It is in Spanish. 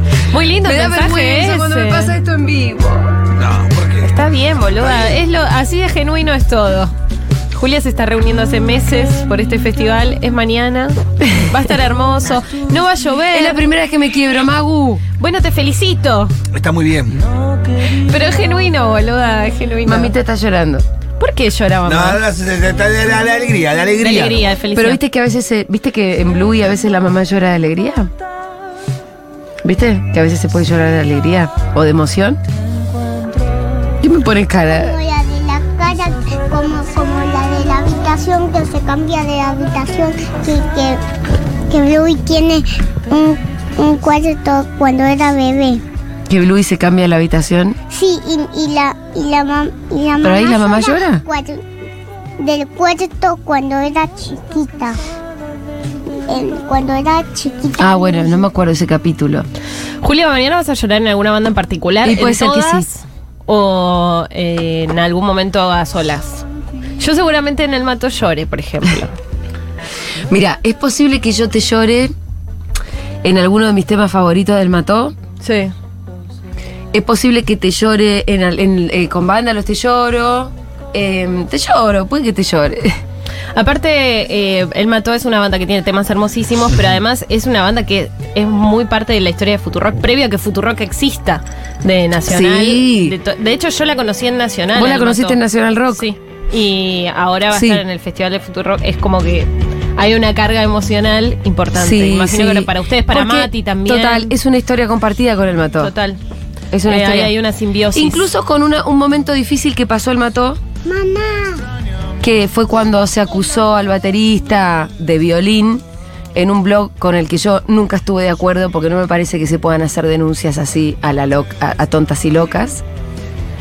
Muy lindo Me el da mensaje vergüenza cuando ese. me pasa esto en vivo. No, Ah, porque. Está bien, boluda. Es lo, así de genuino es todo. Julia se está reuniendo hace meses por este festival. Es mañana. Va a estar hermoso. No va a llover. Es la primera vez que me quiebro, Magu. Bueno, te felicito. Está muy bien. No, Pero es genuino, boluda. Es genuino. Mamita está llorando. ¿Por qué llora mamá? no, no, se- se- se- la, la- la alegría, la de alegría. alegría, de felicidad. Pero viste que a veces, se- viste que en Bluey a veces la mamá llora de alegría. ¿Viste? Que a veces se puede llorar de alegría o de emoción. ¿Qué me pones cara? Como la de la cara, como, como la de la habitación, que se cambia de habitación, que, que, que Bluey tiene un, un cuarto cuando era bebé. Que Bluey se cambia la habitación. Sí, y, y la, y la, mam- y la mamá. ¿Pero ahí la mamá llora? cuando- del cuarto cuando era chiquita. Em, cuando era chiquita. Ah, bueno, no me acuerdo ese capítulo. Julia, mañana vas a llorar en alguna banda en particular. Y puede ¿En ser que sí. todas? O eh, en algún momento a solas. Yo seguramente en el mato llore, por ejemplo. Mira, es posible que yo te llore en alguno de mis temas favoritos del Mató. sí. Es posible que te llore en, al- en- eh, con vándalos, te lloro. Em, te lloro, puede que te llore. Aparte, eh, El Mató es una banda que tiene temas hermosísimos, pero además es una banda que es muy parte de la historia de Futurock, previo a que Futurock exista de Nacional. Sí. De, to- de hecho, yo la conocí en Nacional. ¿Vos la El conociste Mató. en Nacional Rock? Sí. Y ahora va Sí. a estar en el Festival de Futurock. Es como que hay una carga emocional importante. Imagino que para ustedes, para Porque, Mati también. Total, es una historia compartida con el Mató. Total. Es una Eh, ahí historia. hay una simbiosis. Incluso con una- un momento difícil que pasó el Mató, Mamá. que fue cuando se acusó al baterista de violín en un blog con el que yo nunca estuve de acuerdo porque no me parece que se puedan hacer denuncias así a, la loc- a, a tontas y locas.